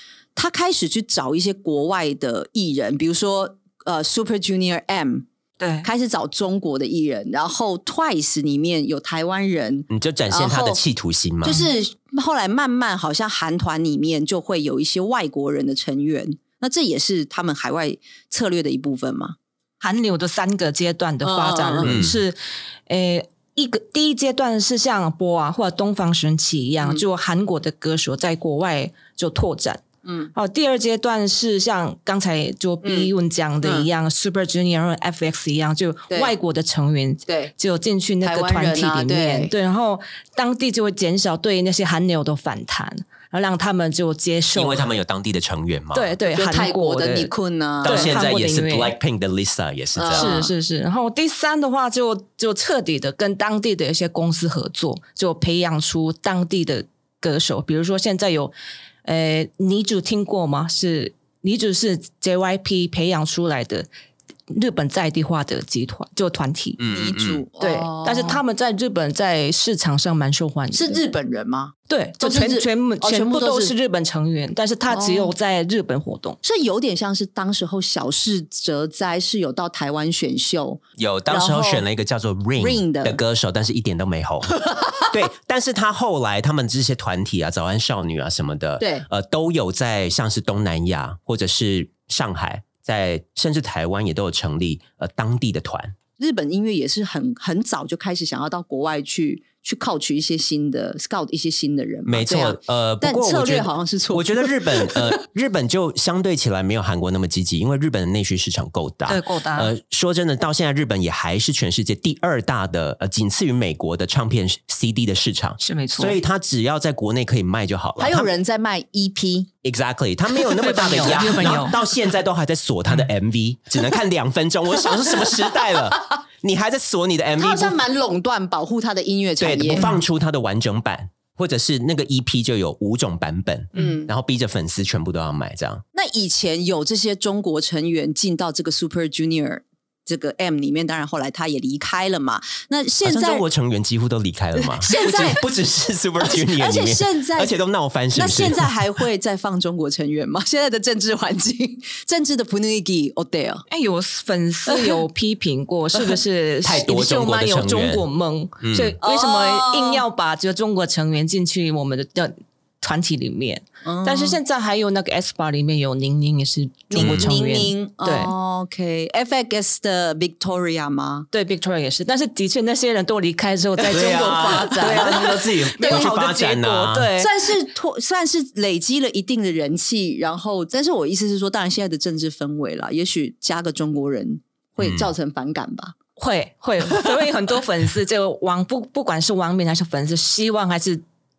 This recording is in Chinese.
他开始去找一些国外的艺人，比如说呃 Super Junior M 对，开始找中国的艺人，然后 Twice 里面有台湾人。你嗯就展现他的企图心嘛，就是后来慢慢好像韩团里面就会有一些外国人的成员，那这也是他们海外策略的一部分嘛。韩流的三个阶段的发展嗯嗯嗯路是，诶、一个第一阶段是像波啊或者东方神起一样，嗯就韩国的歌手在国外就拓展。嗯哦，第二阶段是像刚才就 B 问讲的一样、s u p e r Junior、FX 一样，就对外国的成员对就进去那个台湾团人体啊里面，对对，然后当地就会减少对那些韩流的反弹，然后让他们就接受，因为他们有当地的成员嘛。对对就泰韩国的的 n i k u n 啊，到对现在也韩是国的音乐 Blackpink 的 Lisa 也是这样。是嗯是是，然后第三的话就就彻底的跟当地的一些公司合作，就培养出当地的歌手，比如说现在有，呃，女主听过吗？是女主是 JYP 培养出来的日本在地化的集团就团嗯体，女主对，哦但是他们在日本在市场上蛮受欢迎的，是日本人吗？对，都就是全日全部、哦全部部都都是是日本成员，但是他只有哦在日本活动。这有点像是当时候小室哲哉是有到台湾选秀，有，当时候然后选了一个叫做 Rain Rain 的的歌手，但是一点都 没红。对，但是他后来他们这些团体啊，早安少女啊什么的，对呃，都有在像是东南亚或者是上海，在甚至台湾也都有成立呃当地的团。日本音乐也是很很早就开始想要到国外去去 coach 一些新的 scout 一些新的人嘛，没错对啊，呃，不但过策我觉略得好像是错我觉得日本呃， 日本就相对起来没有韩国那么积极，因为日本的内需市场够大，对，够啊大。呃，说真的，到现在日本也还是全世界第二大的，呃，仅次于美国的唱片 CD 的市场。是没错，所以它只要在国内可以卖就好了。还有它人在卖 E EP， exactly，它没有那么大的日本有压日力，本有然后到现在都还在锁它的 MV，只能看两分钟。我想说什么时代了，你还在锁你的他好 MV，像不蛮垄断保护他的音乐对，产不业，放出它的完整版，或者是那个 EP 就有五种版本，嗯。然后逼着粉丝全部都要买这样。那以前有这些中国成员进到这个 Super Junior 这个 M 里面，当然后来他也离开了嘛。那现好像在中国成员几乎都离开了嘛？现在不只不只是 Super Junior，而且里面现在而且都闹翻，是那不是？现在还会再放中国成员吗？现在的政治环境， 政治的 p u n i g i o d e l 哎，有粉丝有批评过，是不是 太多秀中国妈的有成中员嗯国梦？所以为什么硬要把这个中国成员进去我们的的团体里面？但是现在还有那个 S 八里面有宁宁也是中嗯国成员，宁对 o k 哦 f x 的 Victoria 吗？对 Victoria 也是，但是的确那些人都离开之后，在中对国发啊，展，对啊，他们都自己 对回去好的发结展啊果呐，，对。算是拓，算是累积了一定的人气，然后，但是我意思是说，当然现在的政治氛围啦，也许加个中国人会造成反感吧。会会，所以很多粉 丝就网不不管是网民还是粉丝，希望还是